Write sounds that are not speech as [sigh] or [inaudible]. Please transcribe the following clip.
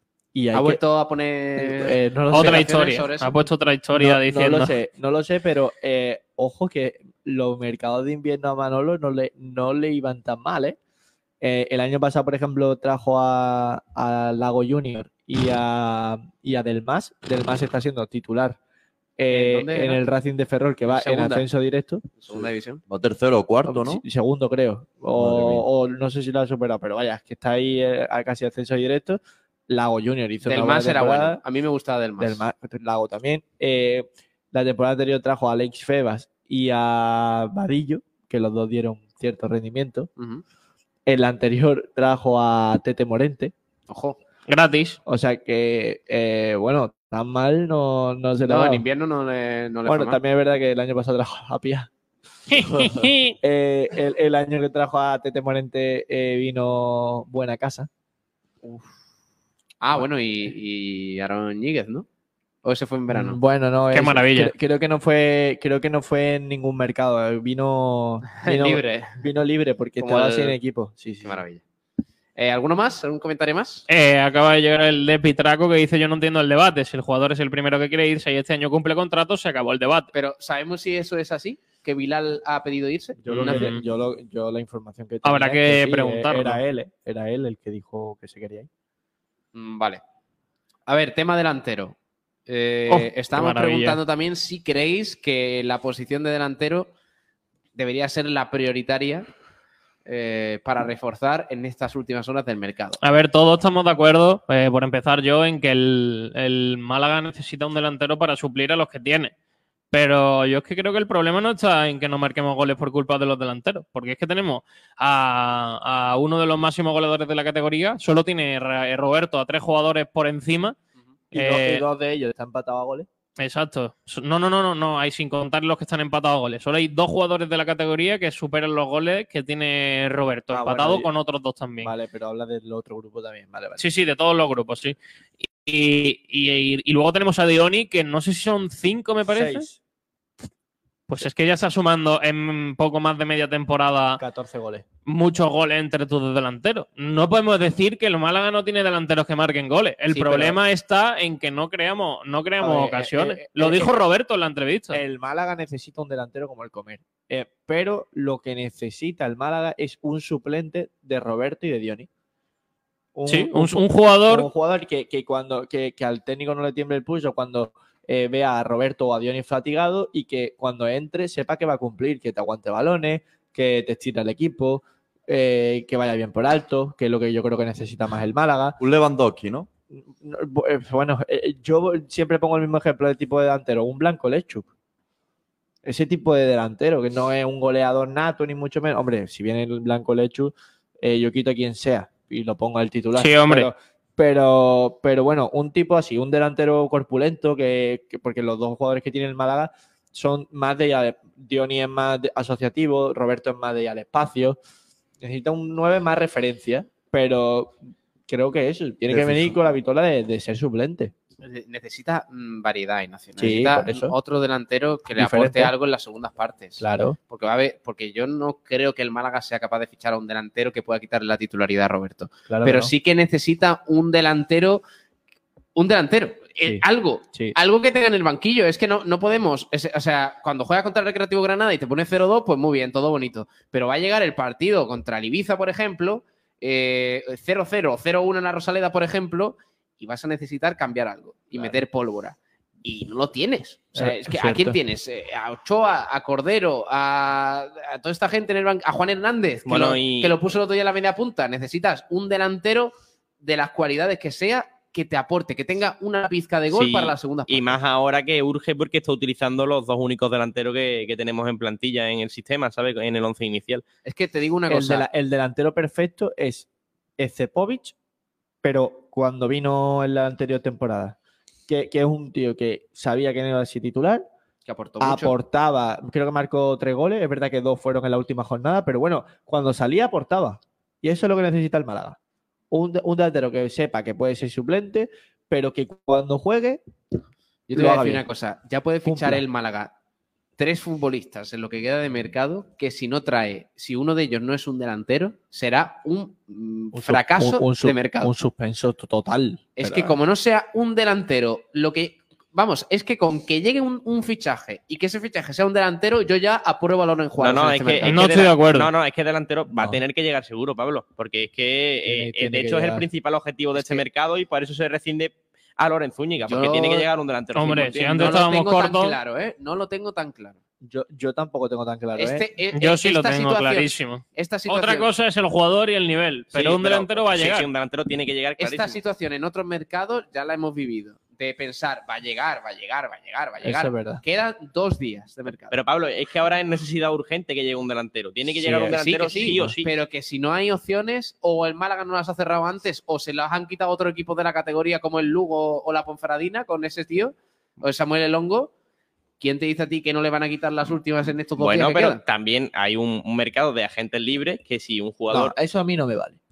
Y hay ha que- vuelto a poner Eh, no lo sé. otra historia. Ha puesto otra historia No- diciendo. No lo sé, no lo sé, pero eh, ojo que los mercados de invierno a Manolo no le, no le iban tan mal, ¿eh? Eh, el año pasado, por ejemplo, trajo a, a Lago Junior y a, y a Delmas. Delmas está siendo titular eh, ¿En ¿En, dónde era? el Racing de Ferrol, que va en Segunda. ascenso directo. Segunda división. Va tercero o cuarto, ¿no? Sí, Segundo, creo. O, o no sé si lo ha superado, pero vaya, es que está ahí eh, a casi ascenso directo. Lago Junior hizo Del una buena Mas era temporada. bueno. A mí me gustaba Del Mas. Del Mar- Lago también. Eh, la temporada anterior trajo a Alex Febas y a Vadillo, que los dos dieron cierto rendimiento. En la anterior trajo a Tete Morente. Ojo. Gratis. O sea que, eh, bueno, tan mal no, no se le No, va. en invierno no le, no le bueno, fue mal. también es verdad que el año pasado trajo a [laughs] Pia. Eh, el, el año que trajo a Tete Morente eh, vino Buena Casa. Ah, bueno, y, y Aaron Níguez, ¿no? O ese fue en verano. Bueno, no. Qué es- maravilla. Creo, creo que no fue, creo que no fue en ningún mercado. eh, [laughs] Vino, [laughs] vino Mm, Libre. Vino libre porque Como estaba el- sin equipo. Sí, Qué maravilla. Eh, ¿Alguno más? ¿Algún comentario más? Eh, acaba de llegar el de Pitraco que dice: Yo no entiendo el debate. Si el jugador es el primero que quiere irse y este año cumple contrato, se acabó el debate. Pero ¿sabemos si eso es así? ¿Que Bilal ha pedido irse? Yo, lo que- yo, lo- yo la información que Habrá tenía es que sí, eh, preguntarlo. Era él, eh, era él el que dijo que se quería ir. Mm, Vale. A ver, tema delantero. Eh, Oh, qué estábamos maravilla. preguntando también si creéis que la posición de delantero debería ser la prioritaria eh, para reforzar en estas últimas horas del mercado. A ver, todos estamos de acuerdo, eh, por empezar yo, en que el, el Málaga necesita un delantero para suplir a los que tiene. Pero yo es que creo que el problema no está en que no marquemos goles por culpa de los delanteros, porque es que tenemos a, a uno de los máximos goleadores de la categoría, solo tiene Ra- eh, Roberto a tres jugadores por encima. Y, do- Eh, y dos de ellos están empatados a goles. Exacto. So- No, no, no, no, no. Hay sin contar los que están empatados a goles. Solo hay dos jugadores de la categoría que superan los goles que tiene Roberto, Ah, empatado bueno, y- con otros dos también. Vale, pero habla del otro grupo también. Vale, vale. Sí, sí, de todos los grupos, sí. Y, y- y- y luego tenemos a Dioni, que no sé si son cinco, me parece. Seis. Pues es que ya está sumando en poco más de media temporada 14 goles. muchos goles entre tus delanteros. No podemos decir que el Málaga no tiene delanteros que marquen goles. El Sí, pero- problema está en que no creamos, no creamos A ver, eh, ocasiones. eh, eh, Lo eh, dijo eh, Roberto en la entrevista. El Málaga necesita un delantero como el comer. Eh, pero lo que necesita el Málaga es un suplente de Roberto y de Dioni. Sí, un- un jugador- Un jugador que, que cuando que, que al técnico no le tiemble el pulso cuando eh, vea a Roberto o a Dioni fatigado y que cuando entre sepa que va a cumplir, que te aguante balones, que te estira el equipo, eh, que vaya bien por alto, que es lo que yo creo que necesita más el Málaga. Un Lewandowski, ¿no? No, bu- eh, Bueno, eh, yo siempre pongo el mismo ejemplo de tipo de delantero, un blanco Lechup. Ese tipo de delantero, que no es un goleador nato, ni mucho menos. Hombre, si viene el blanco Lechup, eh, yo quito a quien sea y lo pongo al titular. Sí, hombre. Pero, pero, pero bueno, un tipo así, un delantero corpulento, que, que- porque los dos jugadores que tiene el Málaga son más de. Diony es más de- asociativo, Roberto es más de ir al espacio. Necesita un 9 más referencia, pero creo que eso. Tiene que Preciso. venir con la vitola de, de ser suplente. Ne- Necesita mm, variedad, Ignacio. Sí, Necesita por eso. otro delantero que le Diferente. aporte algo en las segundas partes. Claro. Porque, va a haber, porque yo no creo que el Málaga sea capaz de fichar a un delantero que pueda quitarle la titularidad a Roberto. Claro Pero que no. sí que necesita un delantero. Un delantero. eh, algo. Algo que tenga en el banquillo. Es que no, no podemos. es- o sea, cuando juega contra el Recreativo Granada y te pone 0-2, pues muy bien, todo bonito. Pero va a llegar el partido contra el Ibiza, por ejemplo. eh, 0-0, 0-1 en la Rosaleda, por ejemplo, y vas a necesitar cambiar algo y meter pólvora. Y no lo tienes. O sea, Eh, es que ¿a cierto. quién tienes? Eh, A Ochoa, a Cordero, a, a toda esta gente en el banco, a Juan Hernández, que, Bueno, lo, y- que lo puso el otro día en la media punta. Necesitas un delantero de las cualidades que sea que te aporte, que tenga una pizca de gol Sí, para la segunda. Y más ahora que urge porque está utilizando los dos únicos delanteros que, que tenemos en plantilla en el sistema, ¿sabes? En el once inicial. Es que te digo una el, cosa. dela- el delantero perfecto es Ecepovic, pero cuando vino en la anterior temporada, que, que es un tío que sabía que no iba a ser titular, que aportó mucho. aportaba, creo que marcó tres goles, es verdad que dos fueron en la última jornada, pero bueno, cuando salía aportaba. Y eso es lo que necesita el Málaga. Un, un delantero que sepa que puede ser suplente, pero que cuando juegue... Yo te lo voy a haga decir bien. una cosa. Ya puede fichar Cumpla. el Málaga tres futbolistas en lo que queda de mercado que si no trae, si uno de ellos no es un delantero, será un, mm, Un su- fracaso un- un su- de mercado. Un suspenso total. es Pero- que como no sea un delantero, lo que... Vamos, es que con que llegue un, un fichaje y que ese fichaje sea un delantero, yo ya apruebo valor en No, jugadores. en no, es este que, mercado. es que dela- No, no, es que delantero va a tener que llegar seguro, Pablo, porque es que, eh, eh, tiene de que hecho, es el llegar. principal objetivo de este mercado y por eso se rescinde a Loren Zúñiga, porque Yo- tiene que llegar un delantero. 100%. no lo tengo Tan claro, ¿eh? No lo tengo tan claro. Yo, yo tampoco tengo tan claro. Este- eh, Yo e-, eh, sí lo esta tengo situación- clarísimo. Esta situación, Otra cosa es el jugador y el ¿eh? nivel, pero Sí, un delantero va a sí, llegar. sí, un delantero tiene que llegar clarísimo. esta situación en otros mercados ya la hemos vivido. De pensar, va a llegar, va a llegar, va a llegar, va a Eso llegar. es verdad. Quedan dos días de mercado. Pero Pablo, es que ahora es necesidad urgente que llegue un delantero. Tiene que Sí, llegar un que sí, delantero que sí, sí o sí. Pero que si no hay opciones, o el Málaga no las ha cerrado antes, o se las han quitado otro equipo de la categoría como el Lugo o la Ponferradina con ese tío, o el Samuel El Hongo, ¿quién te dice a ti que no le van a quitar las últimas en estos dos Bueno, días que pero quedan? también hay un, un mercado de agentes libres que si un jugador. eso a mí no me vale.